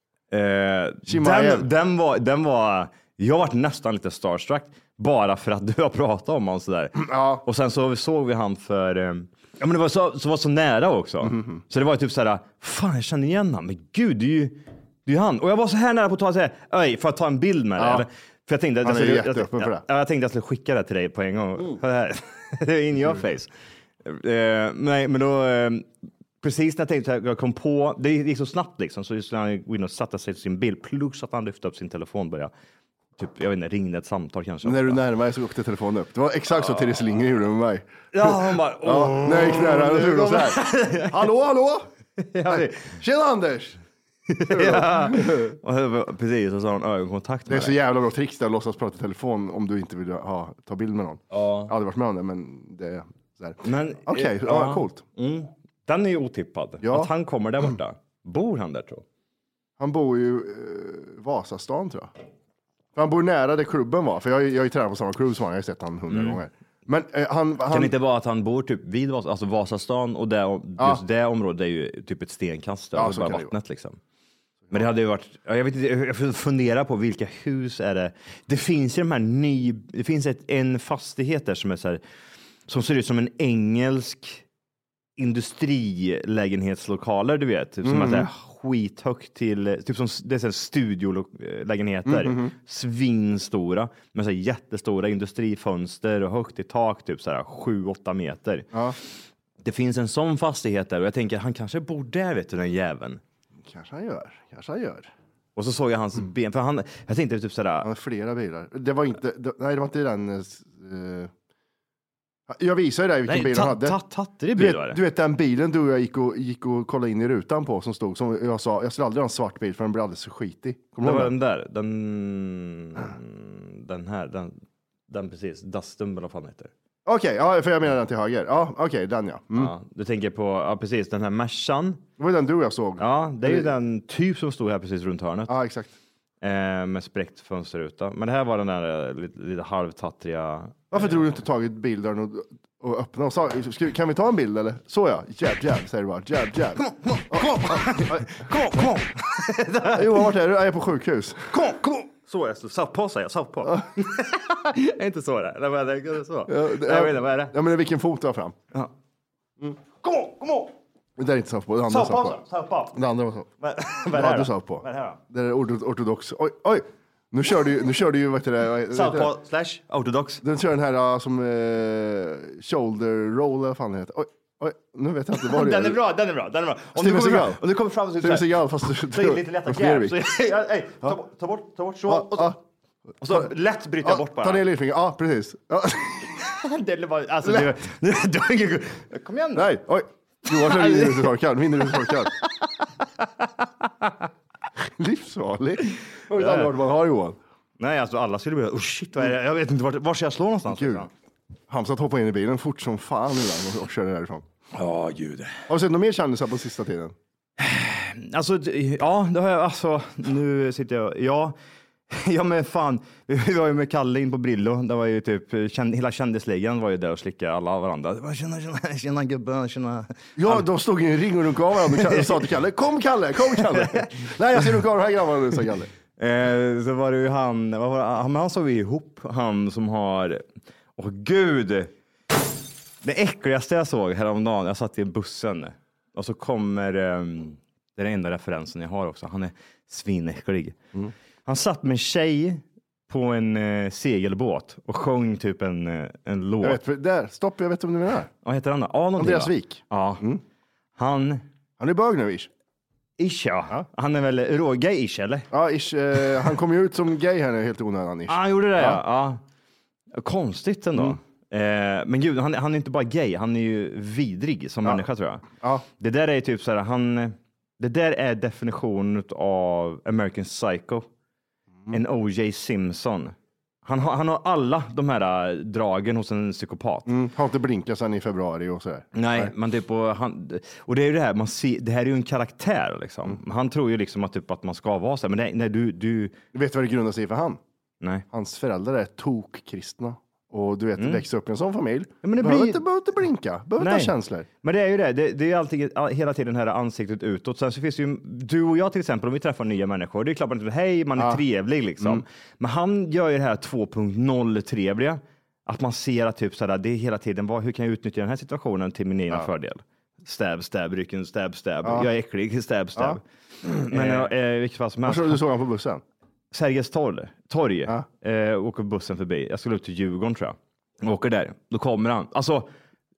Eh, Chimaev. den, den, var, den var... Jag vart nästan lite starstruck bara för att du har pratat om honom sådär. Mm, Ja. Och sen så såg vi han för... eh, Ja, men det var så, så, var så nära också. Mm, Så det var ju typ såhär, fan jag känner igen honom, men gud det är ju, det är ju han. Och jag var så här nära på att ta säga, öj, får jag ta en bild med dig? Ja. Eller, för jag tänkte, att Han jag är ju skulle- jag, jätteöppen för det. Mm. Ja, jag tänkte att jag skulle skicka det till dig på en gång. Så här. det är in your face. Eh, nej, men då, eh, precis när jag tänkte, jag kom på, det gick så snabbt liksom, så just när han gick in och satte sig till sin bil, plus att han lyfte upp sin telefon började, typ, jag vet inte, ringde ett samtal kanske. När du närmade dig så åkte telefonen upp. Det var exakt så Therese Lindgren gjorde med mig. Ah. Ja, han bara, Ja, åh. när jag gick nära henne så gjorde hon så här. Hallå, hallå! Ja, det- Tjena Anders! ja. Och så var- Precis, och så har hon ögonkontakt Det är med så dig. jävla bra tricks där att låtsas prata i telefon om du inte vill ha, ta bild med någon. Jag har aldrig varit med om det, men det är så här. Men- eh, Okej, ja, ja. coolt. Den är ju otippad. Ja. Att han kommer där borta. Bor han där tror Han bor ju eh, Vasastan tror jag. För han bor nära där klubben var, för jag, har ju- jag har ju tränat på samma klubb som han, jag har ju sett han hundra gånger. Men eh, han, han, Mm. Kan det inte vara att han bor typ vid Vas alltså Vasastan och det, just Ja. det området är ju typ ett stenkast Ja, över så bara kan det ju vattnet liksom. Men det hade ju varit, ja, jag vet inte, jag funderar på vilka hus är det? Det finns ju de här ny, det finns ett, en fastighet där som är så här, som ser ut som en engelsk industrilägenhetslokaler, du vet. Typ Som att det Mm. är skithögt till, typ som det är så här Mm, studiolägenheter. Svinstora, med så här jättestora industrifönster och högt i tak, typ så här 7-8 meter. Det finns en sån fastighet där och jag tänker han kanske bor där, vet du, den jäveln. Kanske han gör, kanske han gör. Och så såg jag hans ben, för han, jag tänkte typ Mm. Han sådär, har flera bilar. Det var inte, det, nej det var inte den... eh, s- eh, jag visade dig vilken nej, bil han hade. tattade Du i bil var det. vet, du vet den bilen du och jag gick och, gick och kollade in i rutan på som stod, som jag sa, jag skulle aldrig ha en svart bil för den blir alldeles för skitig. Kommer det du var ihåg den? den där, den, den här, den, Den precis, Dustin eller vad fan heter. Okej, ja, för jag menar den till höger. Ja, okej, den ja. Mm. Ja, du tänker på, ja precis, den här Mercan. Det var ju den du och jag såg. Ja, det är ju den typ som stod här precis runt hörnet. Ja, exakt. Eh, med spräckt fönsterruta. Men det här var den där eh, lite, lite halvtattriga. Varför drog du inte tagit bilden och, och öppnade och sa, "Ska- kan vi ta en bild eller? Så ja, jab jab säger du bara, jab jab. Kom on, kom on! Johan, vart är du? Jag är på sjukhus. Kom on, kom on! Så jag stod, southpaw säger jag, southpaw. är inte så det? Det var det, det är så. det- jag vet inte, vad är det? Ja, men vilken fot du har fram. Kom on, kom on! Det där är inte softball, det andra är Southpaw, softball. sa- southpaw. Det andra var så. Vad vad Det är det hade här du då? softball. Vad är det här då? Det där är ordo- ortodox. Oj, oj! Nu kör du ju, nu kör du ju, vad heter det? vad heter det? Southpaw slash ortodox. Den kör den här ah, som eh, shoulder roll, eller vad fan det heter. Oj, oj, nu vet jag inte vad det Den är bra, den är bra, den är bra. Om du Steven kommer Seagal. fram, om du kommer fram så är Steven det så här, Seagal, fast du... så är det lite lätta fast ner knä. i. Så, ja, ej, ta, bort- ta bort, ta bort så. Ja, Och så, ja, och så lätt bryter jag ja, bort bara. ta ner lillfingret, ja precis. Ja, Det är bara, alltså, det, var- nu, du har ingen... Kom igen nu. nej, oj! Johan kör vindrutetorkaren, vindrutetorkaren. Livsfarlig. Jag vet aldrig vart man har Johan. Nej, alltså alla skulle bli, oh shit, vad är det? Jag vet inte, vart, var ska jag slå någonstans? Gud. liksom? Hamsat hoppade in i bilen fort som fan ibland och- och körde därifrån. Ja, gud. Har du sett några mer kändisar på sista tiden? Alltså, d- ja, det har jag, alltså, nu sitter jag, ja. Ja men fan, vi var ju med Kalle in på Brillo. Det var ju typ, känd, hela kändisligan var ju där och slickade alla varandra. Det var, Tjena, tjena, tjena gubben, tjena. Ja, de stod i en ring och runkade av varandra och sa till Kalle, kom Kalle, kom Kalle. Nej, jag ska runka av de här grabbarna nu, sa Kalle. Eh, så var det ju han, vad var det? han, men han såg vi ihop, han som har, åh gud. Det äckligaste jag såg häromdagen, jag satt i bussen och så kommer, ehm, det är den enda referensen jag har också, han är svinäcklig. Mm. Han satt med en tjej på en eh, segelbåt och sjöng typ en, eh, en låt. Jag vet, för- där, stopp, jag vet om du menar. Vad heter han då? Ja, någonting, Andreas va? Wik. Mm. Ja. Han, Han är bög nu, ish. ish ja. Han är väl rågay ish eller? Ja, ish. Eh, han kom ju ut som gay här nu helt i onödan, ish. Ja, han gjorde det ja. Ja. Konstigt ändå. Eh, men gud, han, han är inte bara gay, han är ju vidrig som människa tror jag. Ja. Det där är typ så här, han, det där är definitionen av American Psycho. En O.J. Simpson. Han har, han har alla de här eh, dragen hos en psykopat. Mm, har inte blinkat sedan i februari och sådär. Nej, men typ, och, han, och det är ju det här, man ser, det här är ju en karaktär liksom. Han tror ju liksom att, typ, att man ska vara så här, men nej, nej du, du, Du vet vad det grundar sig i för han? nej. Hans föräldrar är tokkristna. Och du vet, växa upp i en sån familj. Mm. Ja, men det behöver, blir- inte, behöver inte blinka, behöver inte ha Nej. känslor. Men det är ju det, det, det är ju alltid, hela tiden det här ansiktet utåt. Sen så finns det ju, du och jag till exempel, om vi träffar nya människor, det är klart man inte, hej, man är trevlig liksom. Men han gör ju det här 2.0 trevliga, att man ser att typ sådär, det är hela tiden, vad, hur kan jag utnyttja den här situationen till min egna fördel? Stab, stab, rycken, stab, stab. Jag är äcklig, stab, stab. Men eh, eh, vilket fall som Jag helst. tror du såg honom på bussen. Sergels torg, torg eh, åker bussen förbi. Jag skulle ut till Djurgården tror jag. Jag åker där, då kommer han. Alltså,